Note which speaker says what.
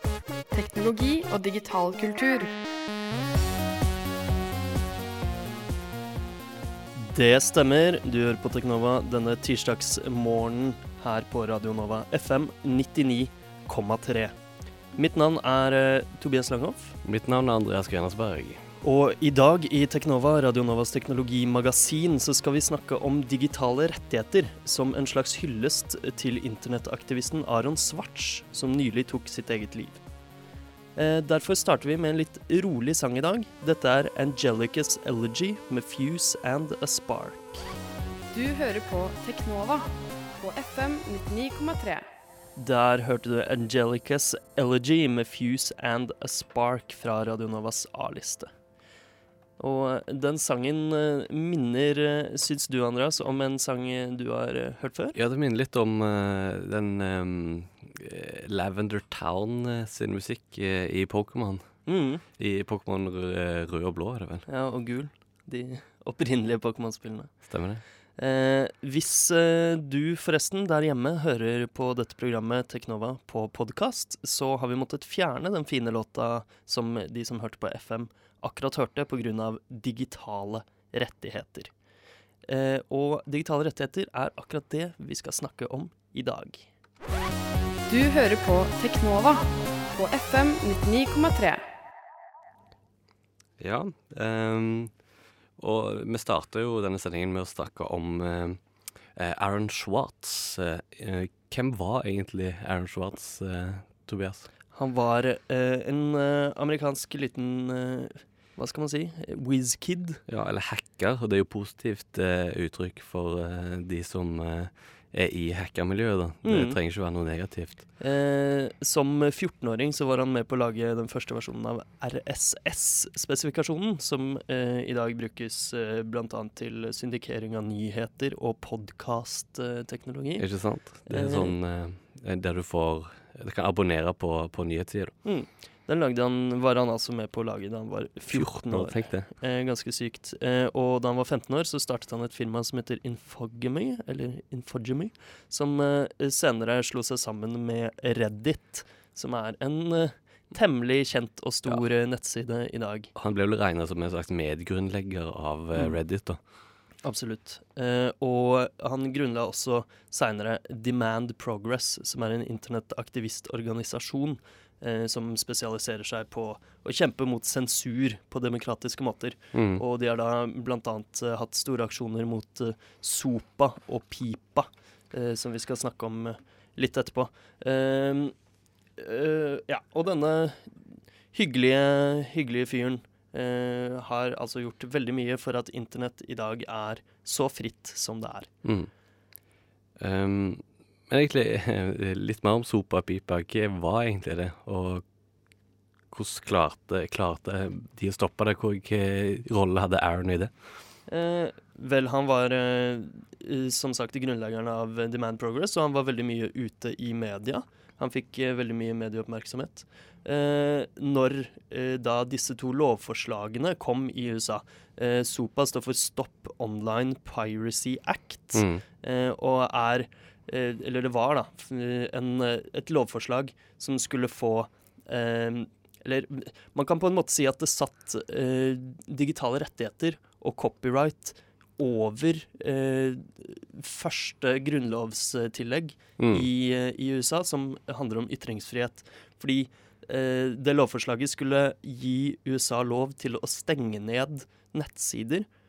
Speaker 1: Teknologi og digital kultur.
Speaker 2: Det stemmer. Du hører på Teknova denne tirsdagsmorgenen her på Radio Nova FM 99,3. Mitt navn er eh, Tobias Langhoff.
Speaker 3: Mitt navn er Andreas Grenersberg.
Speaker 2: Og i dag i Teknova, Radionovas teknologimagasin, så skal vi snakke om digitale rettigheter som en slags hyllest til internettaktivisten Aron Svarts, som nylig tok sitt eget liv. Eh, derfor starter vi med en litt rolig sang i dag. Dette er Angelicas Elegy med Fuse and a Spark.
Speaker 1: Du hører på Teknova på FM 99,3.
Speaker 2: Der hørte du Angelicas Elegy med Fuse and a Spark fra Radionovas A-liste. Og den sangen eh, minner, eh, syns du Andreas, om en sang du har eh, hørt før?
Speaker 3: Ja, det minner litt om uh, den eh, Lavender Town eh, sin musikk uh, i Pokémon.
Speaker 2: Mm.
Speaker 3: I Pokémon rød og blå, er det vel?
Speaker 2: Ja, og gul. De opprinnelige Pokémon-spillene.
Speaker 3: Stemmer det?
Speaker 2: Eh, hvis eh, du forresten der hjemme hører på dette programmet Teknova på podkast, så har vi måttet fjerne den fine låta som de som hørte på FM, akkurat hørte pga. digitale rettigheter. Eh, og digitale rettigheter er akkurat det vi skal snakke om i dag.
Speaker 1: Du hører på Teknova på FM 99,3.
Speaker 3: Ja. eh, og vi starter jo denne sendingen med å snakke om eh, eh, Aaron Schwartz. Eh, eh, hvem var egentlig Aaron Schwartz, eh, Tobias?
Speaker 2: Han var eh, en eh, amerikansk liten eh, Hva skal man si? Whiz-kid.
Speaker 3: Ja, eller hacker. Og det er jo positivt eh, uttrykk for eh, de som eh, er i hackermiljøet, da. Det
Speaker 2: Mm.
Speaker 3: trenger ikke være noe negativt.
Speaker 2: Eh, som 14-åring så var han med på å lage den første versjonen av RSS-spesifikasjonen, som eh, i dag brukes eh, bl.a. til syndikering av nyheter og podkast-teknologi.
Speaker 3: Ikke sant? Det er
Speaker 2: Eh.
Speaker 3: sånn der du får Du kan abonnere på, på nyhetssider.
Speaker 2: Mm. Den lagde han, var han altså med på å lage da han var 14 år. Eh, ganske sykt. Eh, og da han var 15 år, så startet han et firma som heter Infogamy, eller Infogemy, som eh, senere slo seg sammen med Reddit, som er en eh, temmelig kjent og stor ja. nettside i dag.
Speaker 3: Han ble vel regna som en slags medgrunnlegger av eh,
Speaker 2: Mm.
Speaker 3: Reddit. da.
Speaker 2: Absolutt. Eh, og han grunnla også seinere Demand Progress, som er en internettaktivistorganisasjon eh, som spesialiserer seg på å kjempe mot sensur på demokratiske måter.
Speaker 3: Mm.
Speaker 2: Og de har da bl.a. Uh, hatt store aksjoner mot eh, Sopa og Pipa, eh, som vi skal snakke om eh, litt etterpå. Ehm, eh, ja, og denne hyggelige, hyggelige fyren eh, har altså gjort veldig mye for at internett i dag er så fritt som det er.
Speaker 3: Mm. Um, men egentlig litt mer om sopa og pipa. Hva var egentlig det? Og hvordan klarte, klarte de å stoppe det? Hvilken rolle hadde Aaron i det?
Speaker 2: Eh, vel, han var eh, eh, som sagt grunnleggeren av eh, Demand Progress, og han var veldig mye ute i media. Han fikk eh, veldig mye medieoppmerksomhet. Eh, når eh, da disse to lovforslagene kom i USA eh, SOPA står for Stop Online Piracy Act,
Speaker 3: Mm.
Speaker 2: eh, og er eh, Eller det var, da, en, eh, et lovforslag som skulle få eh, Eller man kan på en måte si at det satt eh, digitale rettigheter og copyright over eh, første grunnlovstillegg
Speaker 3: Mm.
Speaker 2: i, eh, i USA, som handler om ytringsfrihet. Fordi eh, det lovforslaget skulle gi USA lov til å stenge ned nettsider